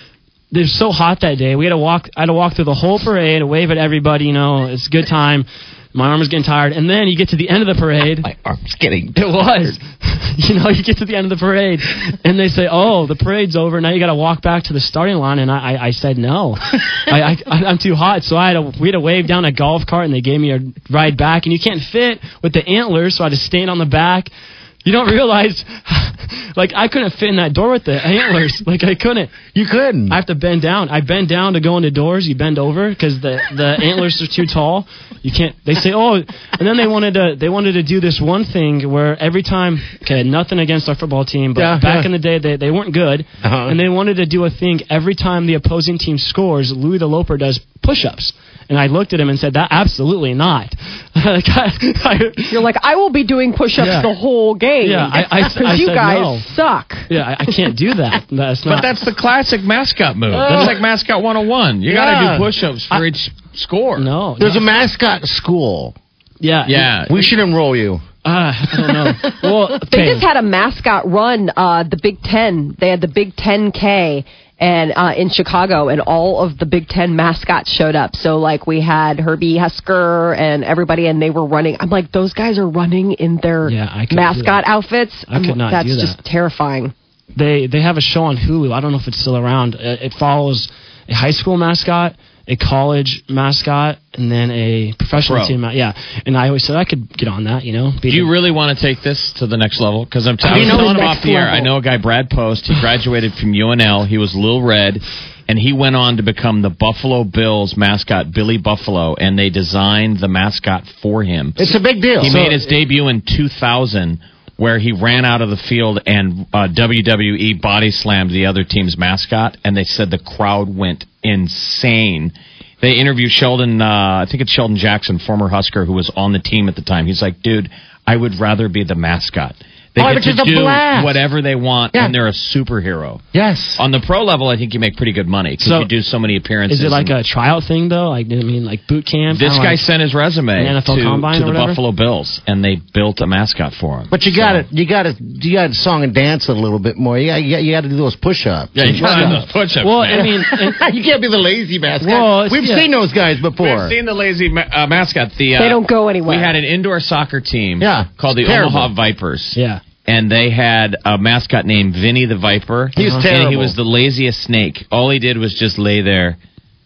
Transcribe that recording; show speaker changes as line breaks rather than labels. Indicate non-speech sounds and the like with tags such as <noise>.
It was so hot that day. We had to walk. I had to walk through the whole parade, wave at everybody. You know, it's a good time. My arm was getting tired, and then you get to the end of the parade.
My arm's getting.
It was. <laughs> you know, you get to the end of the parade, and they say, "Oh, the parade's over. Now you got to walk back to the starting line." And I, I, I said, "No, I, I, I'm too hot." So I had a, we had to wave down a golf cart, and they gave me a ride back. And you can't fit with the antlers, so I had to stand on the back. You don't realize, <laughs> like I couldn't fit in that door with the antlers. Like I couldn't.
You couldn't.
I have to bend down. I bend down to go into doors. You bend over because the the antlers are too tall. You can't. They say, oh, and then they wanted to they wanted to do this one thing where every time, okay, nothing against our football team, but
Yeah,
back
yeah.
in the day they they weren't good,
Uh-huh.
and they wanted to do a thing every time the opposing team scores, Louis the Loper does push-ups. And I looked at him and said, "That absolutely not." <laughs> like I, I,
You're like, I will be doing push-ups
Yeah.
the whole game.
Yeah, I-
<laughs>
I- I
because you
said
guys
no.
suck.
yeah, I, I can't do that. That's not.
But that's the classic mascot move. That's like mascot 101. You got
Yeah.
to do push-ups for each score.
no.
There's
no.
a mascot school.
yeah.
Yeah.
We should enroll you.
Uh, I don't know. Well,
They
okay.
just had a mascot run, uh, the Big Ten. They had the Big Ten K and uh, in Chicago, and all of the Big Ten mascots showed up. So like we had Herbie Husker and everybody, and they were running. I'm like, those guys are running in their
Yeah, I couldn't do
mascot
that.
outfits.
I could
I'm-
not
That's
do that.
just terrifying.
they they have a show on Hulu. I don't know if it's still around. Uh, It, it follows a high school mascot, a college mascot, and then a professional
Pro.
team. ma- Yeah, and I always said I could get on that. You know, be
Do you
the-
really want to take this to the next level? Because I'm t- I
You
was
know,
telling
the
him
next
off the air. I
level.
know a guy, Brad Post. He graduated from UNL. He was Lil Red, and he went on to become the Buffalo Bills mascot, Billy Buffalo, and they designed the mascot for him.
It's a big deal.
He
So-
made his debut in 2000, where he ran out of the field and uh, WWE body slammed the other team's mascot, and they said the crowd went insane. They interviewed Sheldon, uh, I think it's Sheldon Jackson, former Husker, who was on the team at the time. He's like, dude, I would rather be the mascot. They
Oh,
get
which is
to
a
do
blast.
whatever they want,
Yeah.
and they're a superhero.
yes.
On the pro level, I think you make pretty good money because
So-
you do so many appearances.
Is it like
and-
a tryout thing though? Like I mean, like boot camp.
this
kinda
guy
like-
sent his resume
An NFL
to,
combine
to
or
the
whatever?
Buffalo Bills, and they built a mascot for him.
But you got to You got to You got to song and dance a little bit more. You got. You got to do those push-ups.
Yeah, you gotta do those push-ups,
Well,
man.
I
<laughs>
mean,
<laughs>
and-
you can't be the lazy mascot.
Well, it's-
We've
yeah.
seen those guys before.
We've seen the lazy ma- uh, mascot. The, uh,
They don't go anywhere.
We had an indoor soccer team
Yeah,
called the
it's terrible.
Omaha Vipers.
Yeah.
And they had a mascot named Vinny the Viper.
He was
And He
terrible.
was the laziest snake. All he did was just lay there